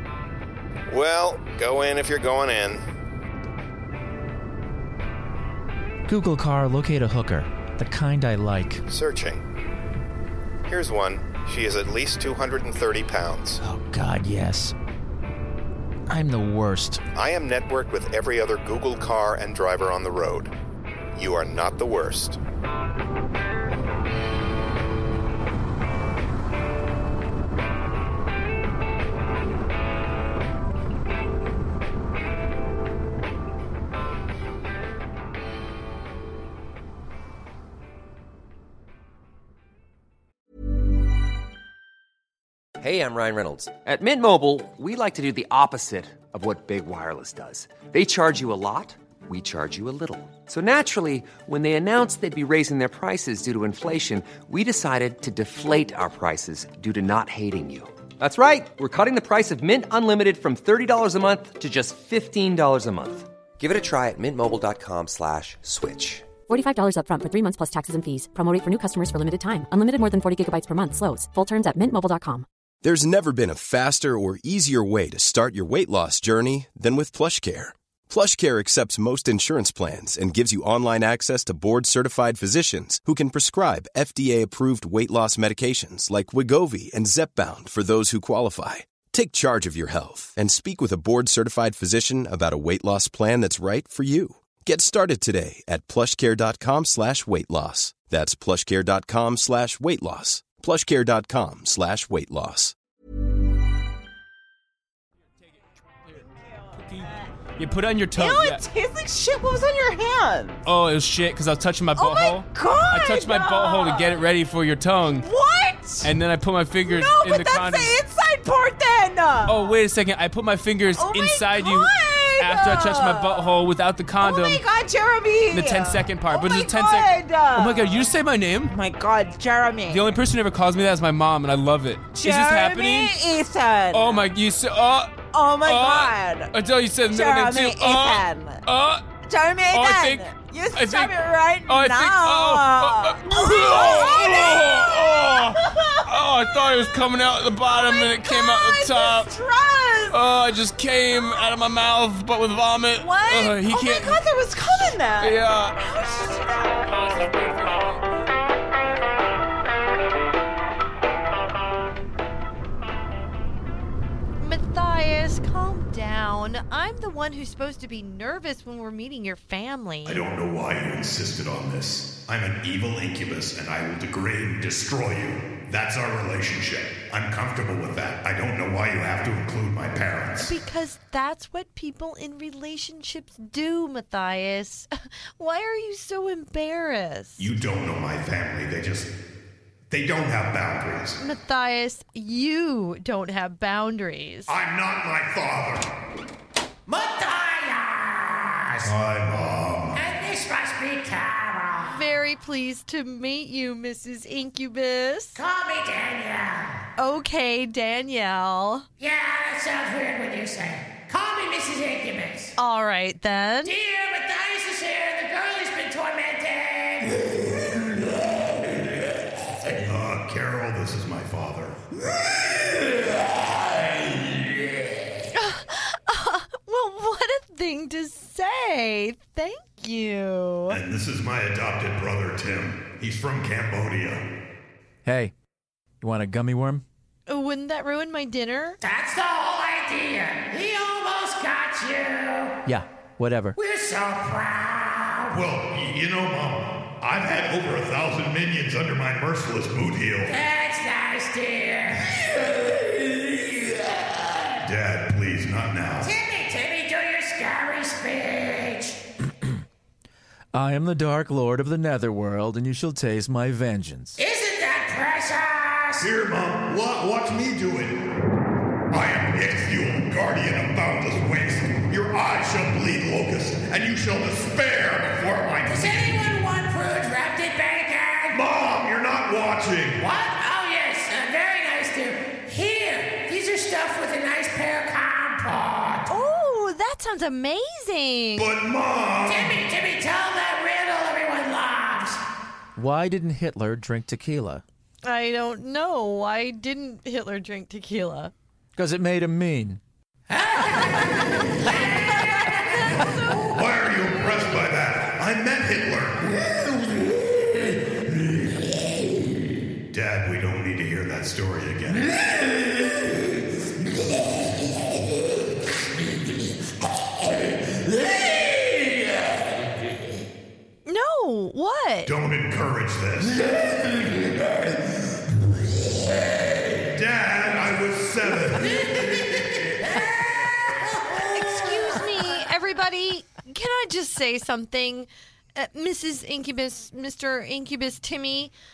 Well, go in if you're going in. Google car, locate a hooker. The kind I like. Searching. Here's one. She is at least 230 pounds. God, yes. I'm the worst. I am networked with every other Google car and driver on the road. You are not the worst. Hey, I'm Ryan Reynolds. At Mint Mobile, we like to do the opposite of what Big Wireless does. They charge you a lot, we charge you a little. So naturally, when they announced they'd be raising their prices due to inflation, we decided to deflate our prices due to not hating you. That's right. We're cutting the price of Mint Unlimited from $30 a month to just $15 a month. Give it a try at mintmobile.com slash switch. $45 upfront for three months plus taxes and fees. Promo rate for new customers for limited time. Unlimited more than 40 gigabytes per month. Slows. Full terms at mintmobile.com. There's never been a faster or easier way to start your weight loss journey than with PlushCare. PlushCare accepts most insurance plans and gives you online access to board-certified physicians who can prescribe FDA-approved weight loss medications like Wigovi and Zepbound for those who qualify. Take charge of your health and speak with a board-certified physician about a weight loss plan that's right for you. Get started today at plushcare.com slash weight loss. That's plushcare.com slash weight loss. Plushcare.com slash weight loss. You put it on your tongue. Ew, yeah. it tastes like shit. What was on your hand? Oh, it was shit because I was touching my Oh my butthole. I touched my butthole to get it ready for your tongue. What? And then I put my fingers no, in but the that's condom. the inside part then. Oh Oh, wait a second. I put my fingers inside you after I touched my butthole without the condom. Oh my god, Jeremy! The 10 second part. Oh but my it's a 10 sec- God. Oh my god, you just say my name? my god, Jeremy. The only person who ever calls me that is my mom, and I love it. Is this happening? Jeremy Ethan. Oh my, you said, oh. Oh my oh, god. Adele, you said the middle name Jeremy too. Oh, Ethan. oh, Jeremy Ethan. oh, I think. you I stop think- it right Oh, I now. think. Oh, oh, oh, oh, oh, I thought it was coming out the Oh bottom and it came out the top. Oh, it just came out of my mouth, but with vomit. What? Ugh, Uh, he oh can't. my god, there was cum in that. Yeah. Matthias, calm down. I'm the one who's supposed to be nervous when we're meeting your family. I don't know why you insisted on this. I'm an evil incubus and I will degrade and destroy you. That's our relationship. I'm comfortable with that. I don't know why you have to include my parents. Because that's what people in relationships do, Matthias. Why are you so embarrassed? You don't know my family. They just. They don't have boundaries. Matthias, you don't have boundaries. I'm not my father. Matthias! Hi, Mom. And this must be Tara. Very pleased to meet you, Mrs. Incubus. Call me Danielle. Okay, Danielle. Yeah, that sounds weird when you say it. Call me Mrs. Incubus. All right, then. Dear Matthias is here. The girl has been tormented. Uh, Carol, this is my father. well, what a thing to say. Thank you. And this is my adopted brother, Tim. He's from Cambodia. Hey, you want a gummy worm? Wouldn't that ruin my dinner? That's the whole idea. He almost got you. Yeah, whatever. We're so proud. Well, y- you know, Mom, I've had over a thousand minions under my merciless boot heel. That's nice, dear. Dad, please, not now. Timmy, Timmy, do your scary speech. I am the Dark Lord of the Netherworld, and you shall taste my vengeance. Isn't that precious? Here, Mom, wa- watch me do it. I am Ixion, guardian of boundless waste. Your eyes shall bleed locusts, and you shall despair before my. Does anyone want prudes wrapped in bacon? Mom, you're not watching. What? Oh, yes. Uh, very nice, dear. Here, these are stuffed with a nice pear compote. Oh, that sounds amazing. But, Mom. Timmy, Timmy, tell that riddle everyone loves. Why didn't Hitler drink tequila? I don't know. Why didn't Hitler drink tequila? Because it made him mean. Why are you impressed by that? I met Hitler. Dad, we don't need to hear that story again. No, what? Don't encourage this. Dad, I was seven. Excuse me, everybody. Can I just say something? Uh, Mrs. Incubus, Mr. Incubus Timmy,